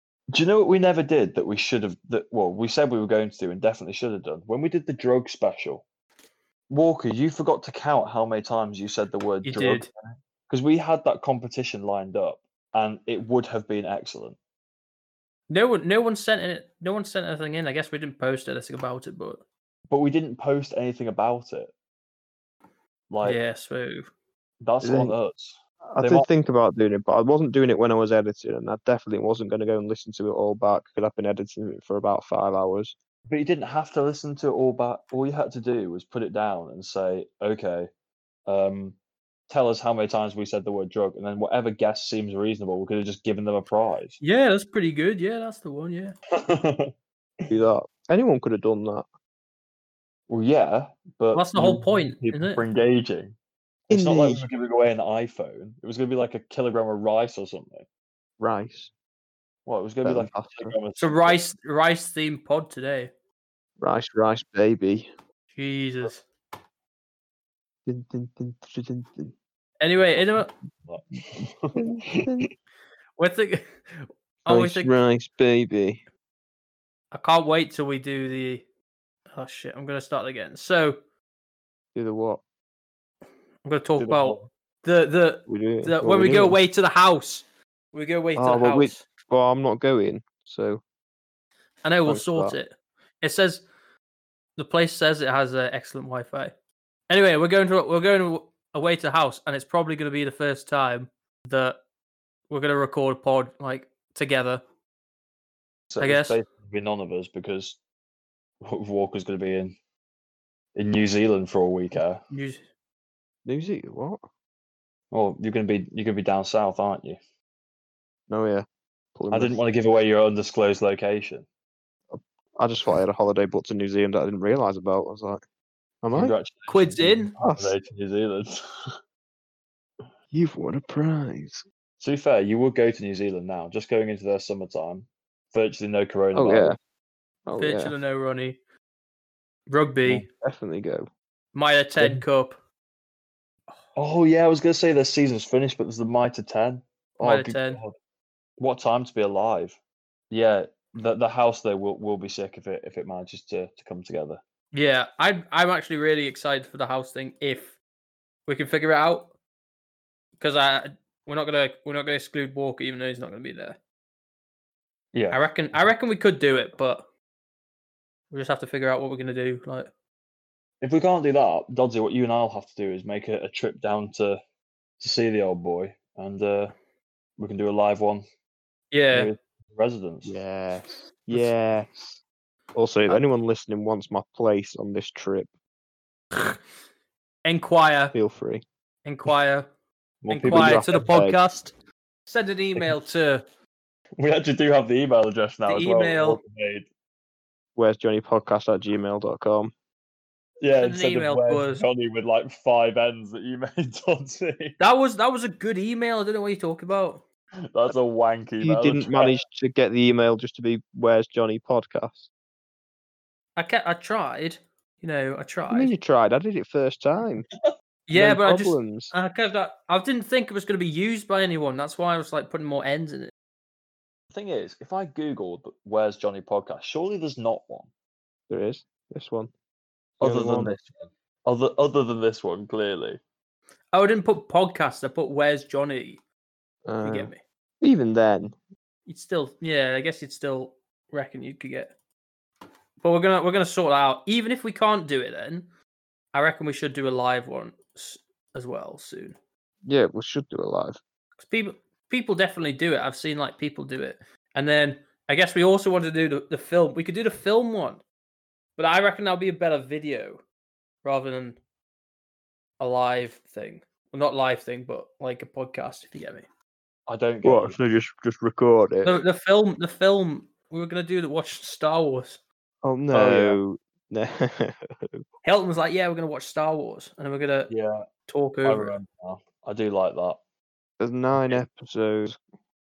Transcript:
Do you know what we never did that we should have? That well, we said we were going to do and definitely should have done when we did the drug special. Walker, you forgot to count how many times you said the word You drug did. because we had that competition lined up and it would have been excellent. no one, no one sent it. No one sent anything in. I guess we didn't post anything about it, but but we didn't post anything about it. Like yeah, so that's on They- us. I They did might- think about doing it, but I wasn't doing it when I was editing, and I definitely wasn't going to go and listen to it all back because I've been editing it for about five hours. But you didn't have to listen to it all back. All you had to do was put it down and say, "Okay, um, tell us how many times we said the word drug," and then whatever guess seems reasonable, we could have just given them a prize. yeah, that's pretty good. Yeah, that's the one. Yeah, Do that. Anyone could have done that. well, yeah, but that's the you whole want point, people isn't it? for engaging. It's not like we Indeed. were giving away an iPhone. It was going to be like a kilogram of rice or something. Rice. Well, it was going to be Better like than a pasta. kilogram of it's a something. rice rice themed pod today. Rice, rice, baby. Jesus. Dun, dun, dun, dun, dun, dun. Anyway, anyway Dun, we're think- oh, we Rice, think- rice, baby. I can't wait till we do the. Oh shit! I'm gonna start again. So Do the what? I'm gonna talk Do the about the the We do it. the, What when we do go it. away to the house, we go away to Oh, the well, house. we- Well, I'm not going, so I know we'll thanks for sort that. it. It says the place says it has uh, excellent Wi-Fi. Anyway, we're going to we're going aw- away to the house, and it's probably going to be the first time that we're going to record a pod like together. So I it's guess. basically gonna be none of us because Walker's going to be in in New Zealand for a week. Eh? You- New Zealand. What? Well, you're going to be you're going to be down south, aren't you? No, yeah. I Plymouth. didn't want to give away your undisclosed location. I just thought I had a holiday booked to New Zealand that I didn't realise about. I was like, am I? Congratulations, Quids you're in. on your way to New Zealand. You've won a prize. to be fair, you would go to New Zealand now. Just going into their summertime, virtually no coronavirus. Oh yeah. Oh Virtual yeah. no Ronnie. Rugby, Definitely go. Maya Ten Cup, Oh yeah, I was going to say their season's finished, but there's the Mitre Ten. Oh, Mitre good 10. God. What time to be alive? Yeah, the the house though will will be sick if it if it manages to to come together. Yeah, I'm I'm actually really excited for the house thing if we can figure it out. Because I we're not gonna we're not gonna exclude Walker even though he's not gonna be there. Yeah. I reckon I reckon we could do it, but we just have to figure out what we're gonna do. Like If we can't do that, Dodsy, what you and I'll have to do is make a, a trip down to to see the old boy, and uh, we can do a live one. yeah, maybe residents. Yes. Yes. Also, if anyone listening wants my place on this trip, Inquire, feel free. inquire, Well, people inquire drop to the a peg. podcast. Send an email to We actually do have the email address now The as email. well. Email. Where's Johnny Podcast at gmail.com? Yeah, Send an instead email of to where us. Johnny with like five N's that you made Tonti. that was that was a good email. I don't know what you're talking about. That's a wanky You email didn't address. manage to get the email just to be Where's Johnny Podcast. I kept, I tried. You know, I I mean, you tried. tried. I did it first time. Yeah, No but I just problems. I kept that. I didn't think it was going to be used by anyone. That's why I was like putting more ends in it. The thing is, if I googled "Where's Johnny" podcast, surely there's not one There is this one. The other only than one. this one. Other other than this one, clearly. Oh, I didn't put podcast. I put where's Johnny. You Uh, get me? even then, You'd still, yeah. I guess you'd still reckon you could get. But we're gonna we're gonna sort that out. Even if we can't do it, then I reckon we should do a live one s- as well soon. yeah, we should do it live. because people people definitely do it. I've seen like people do it, and then I guess we also want to do the, the film. We could do the film one, but I reckon that'll be a better video rather than a live thing. Well, not live thing, but like a podcast. If you get me, I don't get What? you. So just just record it? the, the film, the film we were gonna do to watch Star Wars. Oh Oh, no, no. Hilton was like, "Yeah, we're gonna watch Star Wars," and then we're gonna Yeah, talk I over. it. remember. now. I do like that. There's nine episodes.